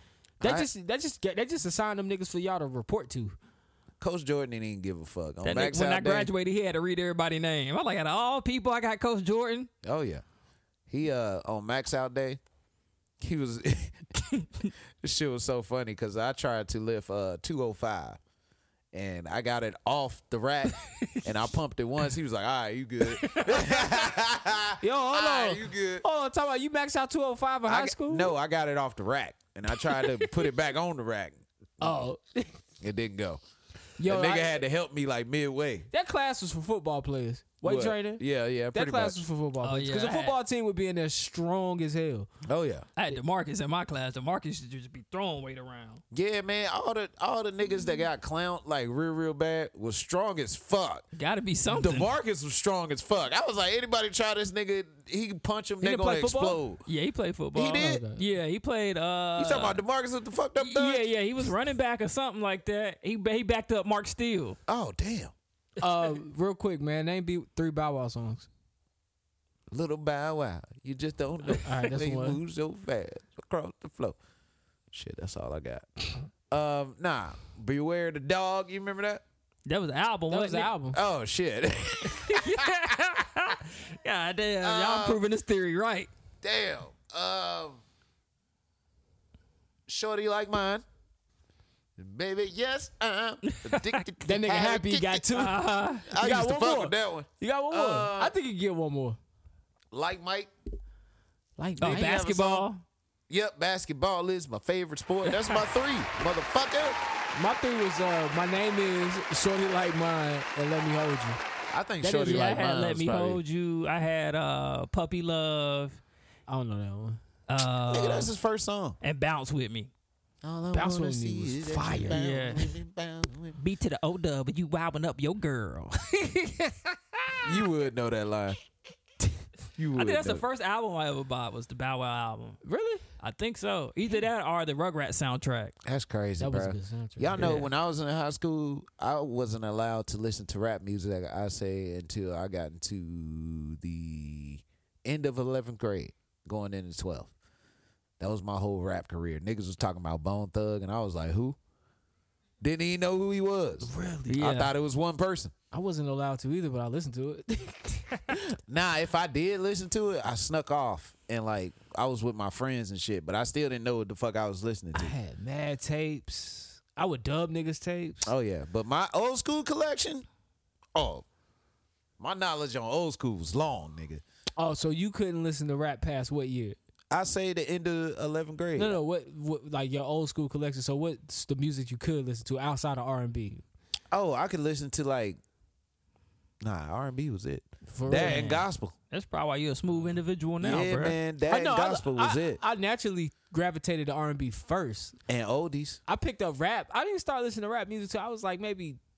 That I- just that just that just assigned them niggas for y'all to report to. Coach Jordan didn't even give a fuck. On That Max nigga, when Out I Day- graduated, he had to read everybody's name. I'm like, out of all people, I got Coach Jordan. Oh yeah. He uh on max out day, he was this shit was so funny because I tried to lift uh two oh five and I got it off the rack and I pumped it once. He was like, all right, you good. Yo, hold Ah, on. you good. Hold on, talking about you maxed out 205 in I high got- school? No, I got it off the rack and I tried to put it back on the rack. Oh. It didn't go. Yo, the nigga I- had to help me like midway. That class was for football players. Weight What? training. Yeah, yeah, That pretty class much. was for football Oh, players. Because yeah, I the had- football team would be in there strong as hell. Oh yeah. I had Demarcus in my class. Demarcus used to just be throwing weight around. Yeah, man, all the all the niggas that got clowned like real real bad was strong as fuck. Got to be something. DeMarcus was strong as fuck. I was like, anybody try this nigga, he can punch him, they didn't gonna play football? explode. yeah, he played football. He did? Yeah, he played. Uh, You talking about DeMarcus with the fucked up thug? Yeah, yeah, he was running back or something like that. He ba- he backed up Mark Steele. Oh damn, Uh, real quick, man, name be three Bow Wow songs. little bow wow, you just don't know All right, that's when you one. move so fast across the floor. Shit, that's all I got. um, nah, beware the dog. You remember that? That was an album. That was the wasn't it? album. Oh shit, God damn, Uh, y'all proving this theory right. damn. Um, shorty like mine. Baby, yes, I'm addicted. to That nigga Uh, how to happy he kick got it. two. I You used got one to fuck more. with that one. You got one more. Uh, I think you can get one more. Like Mike. Like Oh, man, have a basketball. Yep, basketball is my favorite sport. That's my three, motherfucker. my thing was uh, my name is Shorty Like Mine and Let Me Hold You. I think That Shorty is- Yeah, like I had mine. Let Me Hold You. I had uh, Puppy Love I don't know that one. uh, Nigga, that's his first song. and Bounce With Me. Bounce With Me was fire. Yeah. B to the O dub, you wilding up your girl. You would know that line. You would. I think that's know the first album I ever bought was the Bow Wow album. Really? I think so. Either that or the Rugrats soundtrack. That's crazy, That was bro. a good soundtrack. Y'all know Yeah. when I was in high school, I wasn't allowed to listen to rap music. I say until I got into the end of eleventh grade, going into twelfth. That was my whole rap career. Niggas was talking about Bone Thug, and I was like, "Who?" Didn't even know who he was. Really? I Yeah. thought it was one person. I wasn't allowed to either, but I listened to it. Nah, if I did listen to it, I snuck off and like I was with my friends and shit, but I still didn't know what the fuck I was listening I to. had mad tapes. I would dub niggas tapes. Oh yeah, but my old school collection, oh, my knowledge on old school was long, nigga. Oh, so you couldn't listen to rap past what year? I say the end of eleventh grade. No, no. What, what like your old school collection? So what's the music you could listen to outside of R and B? Oh, I could listen to like, nah, R and B was it. For that real. and gospel. That's probably why you're a smooth individual now, yeah, bro. man, that and know, gospel was I, it. I naturally gravitated to R and B first. and oldies. I picked up rap. I didn't start listening to rap music till I was like maybe